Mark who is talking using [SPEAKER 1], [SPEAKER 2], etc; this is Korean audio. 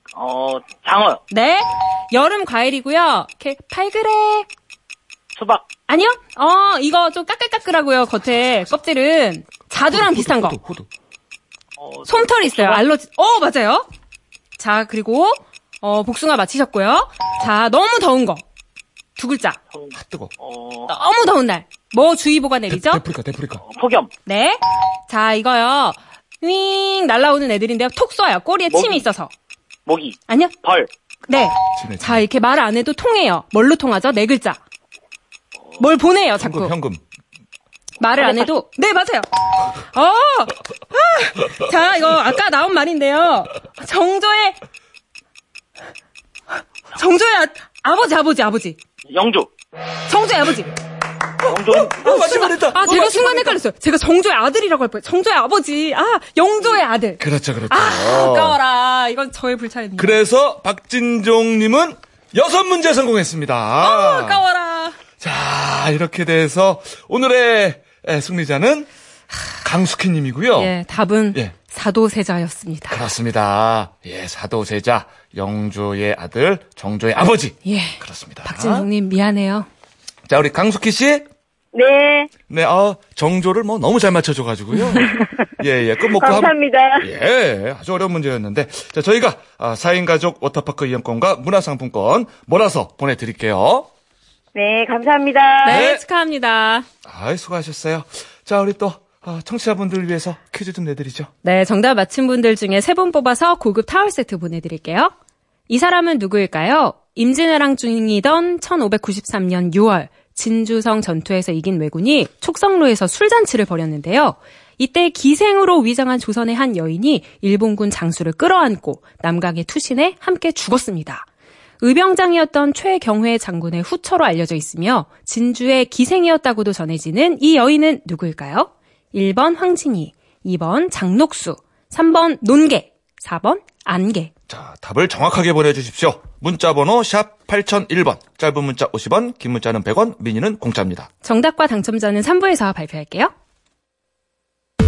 [SPEAKER 1] 어, 장어,
[SPEAKER 2] 네. 여름 과일이고요. 이렇게 팔그레.
[SPEAKER 1] 수박,
[SPEAKER 2] 아니요? 어, 이거 좀 까끌까끌하고요, 겉에. 껍질은. 자두랑 비슷한 거.
[SPEAKER 3] 호두, 호두.
[SPEAKER 1] 어,
[SPEAKER 2] 솜털 있어요. 알러지. 어, 맞아요. 자, 그리고 어, 복숭아 맞히셨고요. 자, 너무 더운 거. 두 글자.
[SPEAKER 3] 아 뜨거.
[SPEAKER 1] 어,
[SPEAKER 2] 너무 더운 날. 뭐 주의보가 내리죠?
[SPEAKER 3] 데프리카, 데프리카.
[SPEAKER 1] 폭염,
[SPEAKER 2] 네. 자, 이거요. 윙 날라오는 애들인데요. 톡 쏘요. 꼬리에
[SPEAKER 1] 모기.
[SPEAKER 2] 침이 있어서.
[SPEAKER 1] 모기,
[SPEAKER 2] 아니요?
[SPEAKER 1] 벌,
[SPEAKER 2] 네.
[SPEAKER 3] 지네,
[SPEAKER 2] 자, 이렇게 말 안 해도 통해요. 뭘로 통하죠? 네 글자. 뭘 보내요, 자꾸.
[SPEAKER 3] 현금, 현금.
[SPEAKER 2] 말을 안 해도 네 맞아요. 어, 아! 자 이거 아까 나온 말인데요. 정조의 정조의 아, 아버지 아버지 아버지
[SPEAKER 1] 영조,
[SPEAKER 2] 정조의 아버지.
[SPEAKER 1] 영조,
[SPEAKER 3] 어, 맞추면 됐다.
[SPEAKER 2] 아 제가 순간 헷갈렸어요. 제가 정조의 아들이라고 할 뻔. 정조의 아버지. 아 영조의 아들.
[SPEAKER 3] 그렇죠, 그렇죠.
[SPEAKER 2] 아 아까워라. 이건 저의 불찰입니다.
[SPEAKER 3] 그래서 박진종님은 여섯 문제 성공했습니다.
[SPEAKER 2] 아, 아까워라.
[SPEAKER 3] 자, 이렇게 돼서 오늘의 에, 승리자는 강숙희 님이고요.
[SPEAKER 2] 예 답은
[SPEAKER 3] 예.
[SPEAKER 2] 사도세자였습니다.
[SPEAKER 3] 그렇습니다. 예, 사도세자, 영조의 아들, 정조의 아버지.
[SPEAKER 2] 예.
[SPEAKER 3] 그렇습니다.
[SPEAKER 2] 박진성 님 미안해요.
[SPEAKER 3] 자, 우리 강숙희 씨.
[SPEAKER 4] 네.
[SPEAKER 3] 네, 아, 정조를 뭐 너무 잘 맞춰줘가지고요. 예, 예, 끝먹고 한-
[SPEAKER 4] 감사합니다.
[SPEAKER 3] 예, 아주 어려운 문제였는데. 자, 저희가 아, 4인 가족 워터파크 이용권과 문화상품권 몰아서 보내드릴게요.
[SPEAKER 4] 네, 감사합니다.
[SPEAKER 2] 네,
[SPEAKER 3] 네.
[SPEAKER 2] 축하합니다.
[SPEAKER 3] 아이, 수고하셨어요. 자, 우리 또, 아, 청취자분들을 위해서 퀴즈 좀 내드리죠.
[SPEAKER 2] 네, 정답 맞힌 분들 중에 세 분 뽑아서 고급 타월 세트 보내드릴게요. 이 사람은 누구일까요? 임진왜랑 중이던 1593년 6월 진주성 전투에서 이긴 왜군이 촉성로에서 술잔치를 벌였는데요. 이때 기생으로 위장한 조선의 한 여인이 일본군 장수를 끌어안고 남강에 투신해 함께 죽었습니다. 의병장이었던 최경회 장군의 후처로 알려져 있으며 진주의 기생이었다고도 전해지는 이 여인은 누구일까요? 1번 황진이, 2번 장녹수, 3번 논개, 4번 안개.
[SPEAKER 3] 자, 답을 정확하게 보내주십시오. 문자 번호 샵 8001번, 짧은 문자 50원, 긴 문자는 100원, 미니는 공짜입니다.
[SPEAKER 2] 정답과 당첨자는 3부에서 발표할게요.